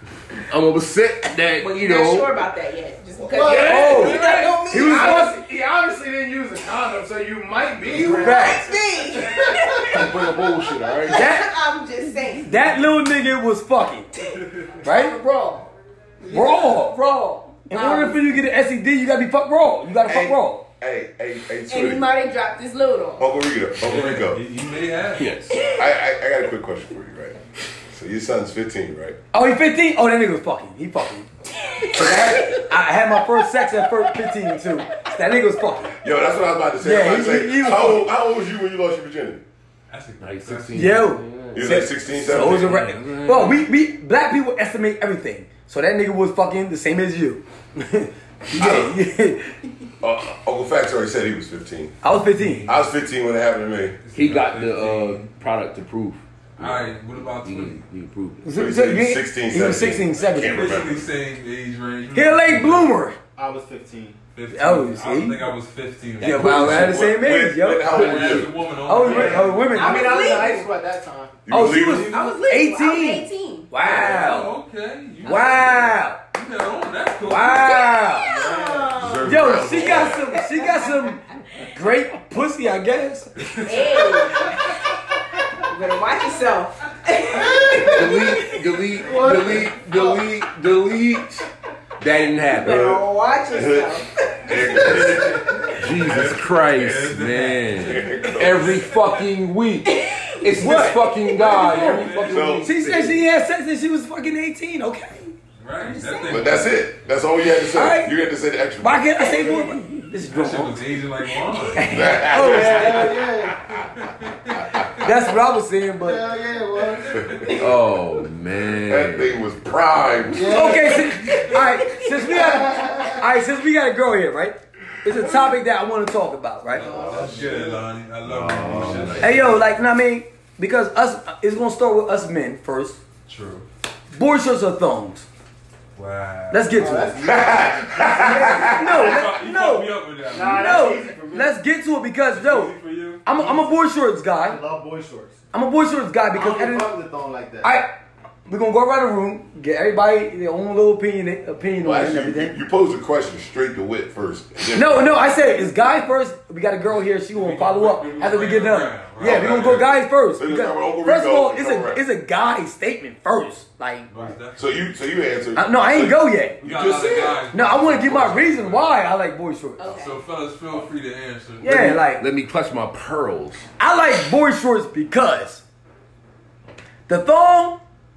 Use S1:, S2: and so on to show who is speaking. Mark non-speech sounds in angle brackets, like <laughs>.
S1: I'm upset that
S2: Well,
S1: you
S2: you're
S1: know.
S2: not sure about that yet. Just because.
S3: Oh,
S2: You don't mean
S3: he
S2: <laughs>
S3: was fucking.
S4: He honestly didn't use a condom, so you might be.
S3: Facts.
S1: I'm full of bullshit. All right.
S3: That
S2: <laughs> I'm just saying.
S3: that little nigga was fucking, right?
S2: Raw.
S3: Raw, raw. In
S2: Wow.
S3: order for you to get an STD, you gotta be fuck raw. You gotta fuck
S5: Hey,
S3: raw.
S5: hey, hey, hey,
S2: And he
S5: Tweety.
S2: might have dropped his load on.
S5: Uncle Rico, Uncle
S3: <laughs>
S6: You,
S5: Rico.
S6: you may have.
S1: Yes.
S5: I, I, I got a quick question for you, right? So your son's 15, right?
S3: Oh, he 15? Oh, that nigga was fucking. He fucking. 'Cause I had, I had my first sex at first 15 too. That nigga was fucking.
S5: Yo, that's what I was about to say.
S3: Yeah,
S5: I was about to say,
S3: he- he- he was-
S5: how, old, how old was you when you lost your virginity?
S6: That's a
S1: Like
S6: that's-
S1: sixteen.
S3: Yo.
S5: You was like 16,
S3: So it was
S5: 17?
S3: a re- Bro, we, we, black people estimate everything. So that nigga was fucking the same as you. <laughs> Yeah, yeah.
S5: Uh, Uncle Facts already said he was 15.
S3: I was 15.
S5: I was 15 when it happened to me.
S1: He got the uh, product to prove.
S6: All right, what about
S1: You
S6: twenty?
S1: can, you can
S4: <laughs>
S1: prove it.
S3: So-
S5: he
S3: so
S5: said he was
S3: you-
S5: 16,
S3: He was
S5: 17.
S3: 16, 17.
S5: Can't remember.
S6: Basically same age range.
S3: He a late bloomer.
S4: I was 15.
S6: 15.
S3: Oh,
S6: I don't
S3: see?
S6: think I was fifteen.
S3: Yeah, but I was at the same age, yo.
S5: When- when- how old were
S6: As a
S5: you?
S6: woman,
S3: I was
S6: only.
S3: with oh, women.
S4: I mean, I was in
S2: legal.
S4: high school at that time.
S5: You
S3: oh, she was
S5: legally-
S2: I was legal. I was
S3: 18.
S2: 18.
S3: Wow.
S6: Oh, okay. You
S3: Wow.
S6: You got on. That's cool.
S3: Wow.
S2: Oh,
S5: deserved a
S3: Yo,
S5: round
S3: she
S5: of
S3: got
S5: applause.
S3: some she got some great pussy, I guess. <laughs>
S2: hey. You better watch yourself.
S1: delete, delete, delete, delete, delete. That didn't
S4: <laughs>
S1: happen.
S2: Better watch
S3: <laughs>
S2: yourself.
S1: Jesus Christ, man.
S6: <laughs>
S1: Every fucking week. It's
S3: What?
S1: this fucking guy. Every fucking
S5: So-
S1: week.
S3: She said she had sex and she was fucking 18, okay.
S6: Right. That thing.
S5: But that's it. That's all you had to say.
S3: Alright.
S5: You had to say the extra.
S3: Why can't I say more? This is
S6: That shit
S3: drunk.
S6: was aging
S5: <laughs>
S3: <laughs>
S6: like wine.
S3: Oh, yeah.
S4: Hell yeah.
S3: That's what I was saying, but
S4: Hell yeah, boy.
S1: Oh
S5: That
S1: man.
S5: thing was primed.
S3: okay. Since, all right, since we got all right, since we got a girl here, right? It's a topic that I want to talk about, right?
S6: That's good, Oh, Lonnie. I love you. Shit like
S3: Hey, yo, like, you know what I mean? Because us, it's gonna start with us men first.
S6: True.
S3: Board shorts or thongs?
S6: Wow.
S3: Let's
S4: Oh,
S3: get to it. no, let,
S6: You fucked me
S3: no,
S6: up with that. one.
S3: no. Let's get to it because yo,
S6: For you.
S3: I'm a, I'm a board shorts
S4: I
S3: guy.
S4: love boy shorts.
S3: I'm a board shorts guy
S4: I
S3: because
S4: don't
S3: at
S4: even
S3: the- all
S4: fuck with thong like that.
S3: right, we're gonna go around the room, get everybody their own little opinion, opinion
S5: Well,
S3: on it and
S5: actually, you,
S3: everything.
S5: you posed the question straight to Wit first. and then-
S3: No, no, I said it's guy first. We got a girl here. She gonna follow up after we get done. Yeah, we're gonna go guys first.
S5: So you
S3: because-
S5: start with Uncle
S3: first of
S5: Rico,
S3: all, it's
S5: Uncle
S3: a
S5: Rick.
S3: it's a guy statement first. Like,
S6: Most definitely.
S5: So you, so you answered.
S3: I, Uh, no, I ain't go yet.
S6: We
S5: You
S6: got
S5: just
S6: a lot of
S5: said.
S6: guys.
S3: No, I want to give my reason why I like boy shorts.
S6: So fellas, feel free to answer.
S3: Yeah, like
S1: Let me clutch my pearls.
S3: I like boy shorts because the thong